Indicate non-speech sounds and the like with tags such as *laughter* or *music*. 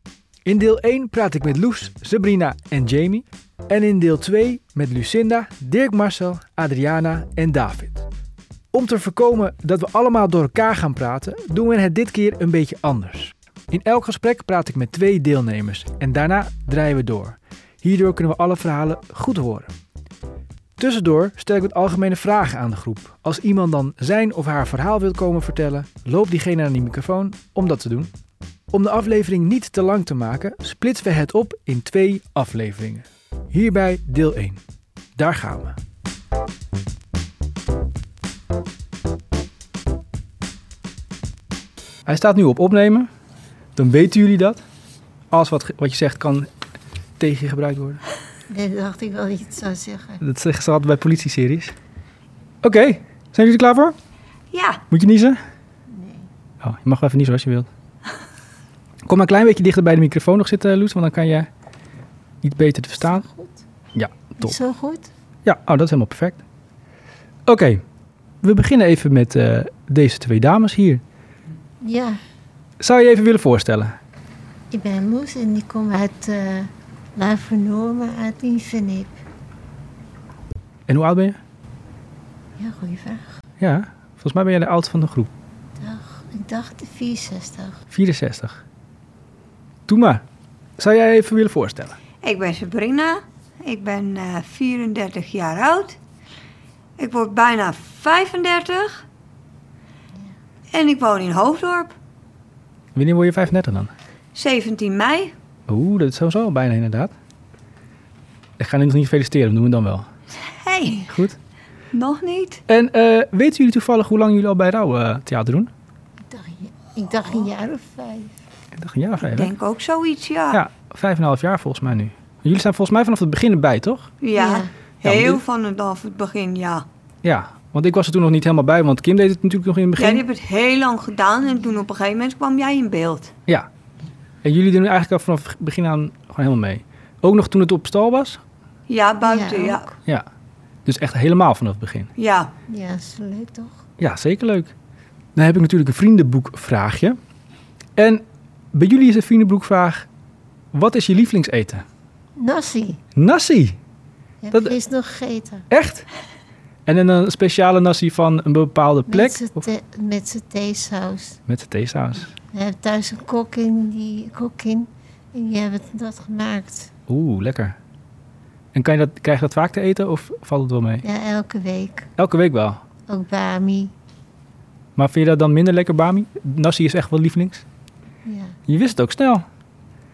In deel 1 praat ik met Loes, Sabrina en Jamie. En in deel 2 met Lucinda, Dirk Marcel, Adriana en David. Om te voorkomen dat we allemaal door elkaar gaan praten, doen we het dit keer een beetje anders. In elk gesprek praat ik met twee deelnemers en daarna draaien we door. Hierdoor kunnen we alle verhalen goed horen. Tussendoor stel ik wat algemene vragen aan de groep. Als iemand dan zijn of haar verhaal wil komen vertellen, loopt diegene naar die microfoon om dat te doen. Om de aflevering niet te lang te maken, splitsen we het op in twee afleveringen. Hierbij deel 1. Daar gaan we. Hij staat nu op opnemen. Dan weten jullie dat. Alles wat, ge- wat je zegt kan tegen je gebruikt worden. Nee, dat dacht ik wel dat je het zou zeggen. Dat zeggen ze altijd bij politie-series. Oké, zijn jullie er klaar voor? Ja. Moet je niezen? Nee. Oh, je mag wel even niezen als je wilt. *laughs* Kom maar een klein beetje dichter bij de microfoon nog zitten, Loes, want dan kan je iets beter te verstaan. Goed. Ja, top. Zo goed? Ja, oh, dat is helemaal perfect. Oké, we beginnen even met eh, deze twee dames hier. Ja. Zou je even willen voorstellen? Ik ben Moes en ik kom uit eh Lage Normen uit Nieuw-Vennep. En hoe oud ben je? Ja, goeie vraag. Ja, volgens mij ben jij de oudste van de groep. Dag. Ik dacht 64. 64. Doe maar. Zou jij even willen voorstellen? Ik ben Sabrina. Ik ben eh, 34 jaar oud. Ik word bijna 35. En ik woon in Hoofddorp. Wanneer word je 35 dan? 17 mei. Oeh, dat is sowieso al bijna inderdaad. Ik ga nu nog niet feliciteren, dat doen we dan wel. hey, Goed. nog niet? En eh, weten jullie toevallig hoe lang jullie al bij Rauw eh, Theater doen? Ik dacht, ik dacht een jaar of vijf. Ik dacht een jaar of vijf, Ik hè? denk ook zoiets, ja. Ja, vijf en een half jaar volgens mij nu. Jullie zijn volgens mij vanaf het begin erbij, toch? Ja, Ja. Ja, heel maar- van het, af het begin, ja. Ja, want ik was er toen nog niet helemaal bij, want Kim deed het natuurlijk nog in het Jij begin. hebt het heel lang gedaan en toen op een gegeven moment kwam jij in beeld. Ja. En jullie doen eigenlijk al vanaf het begin aan gewoon helemaal mee. Ook nog toen het op stal was? Ja, buiten, Ja, ja. ook. Ja. Dus echt helemaal vanaf het begin. Ja, Ja, dat is wel leuk toch? Ja, zeker leuk. Dan heb ik natuurlijk een vriendenboekvraagje. En bij jullie is de vriendenboekvraag... Wat is je lievelingseten? Nassi. Nasi! Heb Dat- dat is nog gegeten. Echt? En dan een speciale nasi van een bepaalde Met plek? z'n Of- the- Met zijn theesaus. Met de theesaus. We hebben thuis een kok in, die kok in. En die hebben dat gemaakt. Oeh, lekker. En kan je dat, krijg je dat vaak te eten of valt het wel mee? Ja, elke week. Elke week wel. Ook Bami. Maar vind je dat dan minder lekker, Bami? Nasi is echt wel lievelings. Ja. Je wist het ook snel.